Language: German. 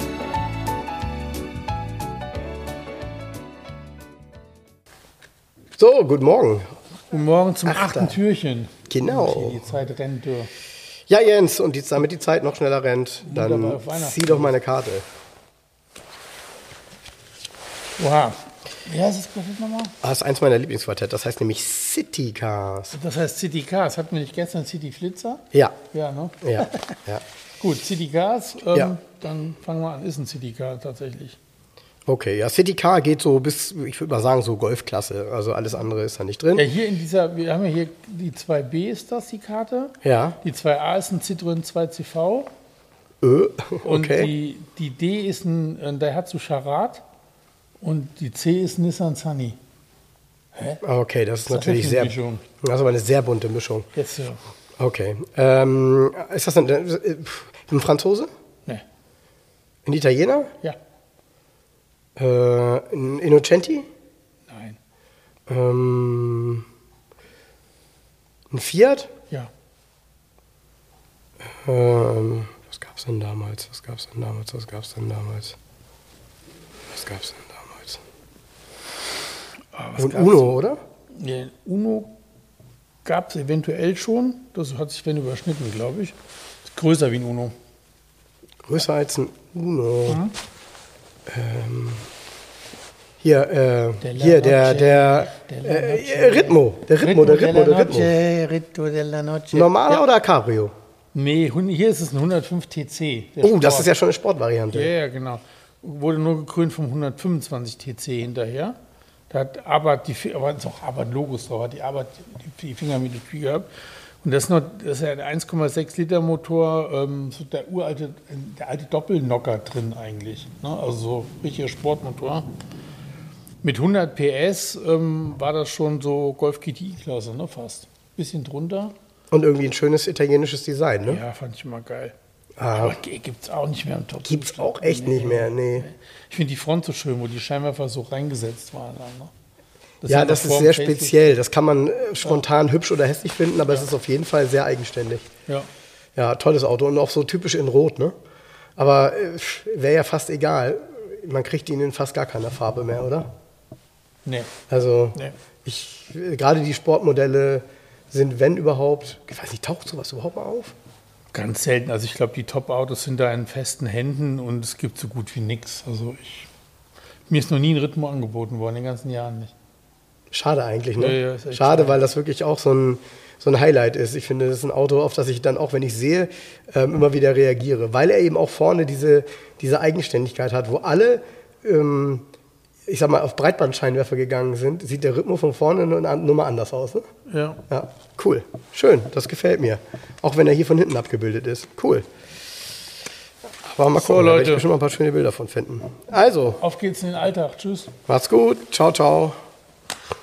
So, guten Morgen. Guten Morgen zum achten Türchen. Genau. Und hier die Zeit rennt durch. Ja, Jens, und die, damit die Zeit noch schneller rennt, Wunderbar, dann auf Weihnachten. zieh doch meine Karte. Oha. Wie heißt das Quartett nochmal? Ah, Das ist eins meiner Lieblingsquartett, das heißt nämlich City Cars. Das heißt City Cars. Hatten wir nicht gestern City Flitzer? Ja, Ja, ne? ja, ja. Gut, City Cars. Ähm, Ja. Dann fangen wir an. Ist ein City Car tatsächlich. Okay, ja, City Car geht so bis, ich würde mal sagen, so Golfklasse. Also alles andere ist da nicht drin. Ja, hier in dieser, wir haben ja hier die 2B ist das, die Karte. Ja, Die 2A ist ein Citroën 2CV. äh, Und okay. die, die D ist ein, ein Daihatsu Charat. Und die C ist Nissan Sunny. Ah, Okay, das ist Das ist natürlich eine sehr, Mischung. also eine sehr bunte Mischung. Jetzt äh, so. Okay, ähm, ist das ein, äh, ein Franzose? Ne. Ein Italiener? Ja. Äh, ein Innocenti? Nein. Ähm, ein Fiat? Ja. Ähm, was gab's denn damals? Was gab's denn damals? Was gab's denn damals? Was gab's denn damals? Und Uno, oder? Nee, Uno gab es eventuell schon. Das hat sich wenn überschnitten, glaube ich. Ist größer wie ein Uno. Größer als ein Uno. Ähm, hier, äh, Della hier, der, Noche, der, Della äh, äh, Ritmo, der Ritmo, der Ritmo, der Ritmo. Ritmo della Noche. Normaler oder Cabrio? Nee, hun- hier ist es ein 105 TC. der Oh, das Sport. ist ja schon eine Sportvariante. Ja, ja, genau. Wurde nur gekrönt vom 125 TC hinterher. Da hat Abarth, die, Fi- aber ist auch Abarth-Logos drauf, hat die Abarth die, die Finger mit dem Spiel gehabt. Und das ist, noch, das ist ja ein 1,6 Liter Motor, ähm, so der uralte, der alte Doppelnocker drin eigentlich. Ne? Also so richtiger Sportmotor. Mit 100 PS ähm, war das schon so Golf GTI-Klasse, ne, fast. Bisschen drunter. Und irgendwie ein schönes italienisches Design, ne? Ja, fand ich immer geil. Ah, Aber g- gibt's auch nicht mehr im Top. gibt's auch echt nicht mehr, ne? nee. Ich finde die Front so schön, wo die Scheinwerfer so reingesetzt waren. dann, Ne? Ja, hat das davor ist sehr ein Facelift- speziell. Das kann man äh, spontan hübsch oder hässlich finden, aber es ist auf jeden Fall sehr eigenständig. Ja. Ja, tolles Auto und auch so typisch in Rot, ne? Aber äh, wäre ja fast egal. Man kriegt ihn in fast gar keiner Farbe mehr, oder? Nee. Also, Nee. ich, äh, gerade die Sportmodelle sind, wenn überhaupt, ich weiß nicht, taucht sowas überhaupt mal auf? Ganz selten. Also ich glaube, die Top-Autos sind da in festen Händen und es gibt so gut wie nichts. Also ich. Mir ist noch nie ein Rhythmus angeboten worden, in den ganzen Jahren nicht. Schade eigentlich, ne? Ja, ja, ist schade, echt schade. weil das wirklich auch so ein, so ein Highlight ist. Ich finde, das ist ein Auto, auf das ich dann auch, wenn ich sehe, ähm, immer wieder reagiere, weil er eben auch vorne diese, diese Eigenständigkeit hat, wo alle, ähm, ich sag mal, auf Breitbandscheinwerfer gegangen sind, sieht der Rhythmus von vorne nur eine Nummer anders aus. Ne? Ja. Ja, cool. Schön, das gefällt mir. Auch wenn er hier von hinten abgebildet ist. Cool. Aber mal gucken, da werd ich Leute. bestimmt mal ein paar schöne Bilder von finden. Also, Auf geht's in den Alltag. Tschüss. macht's gut. Ciao, ciao.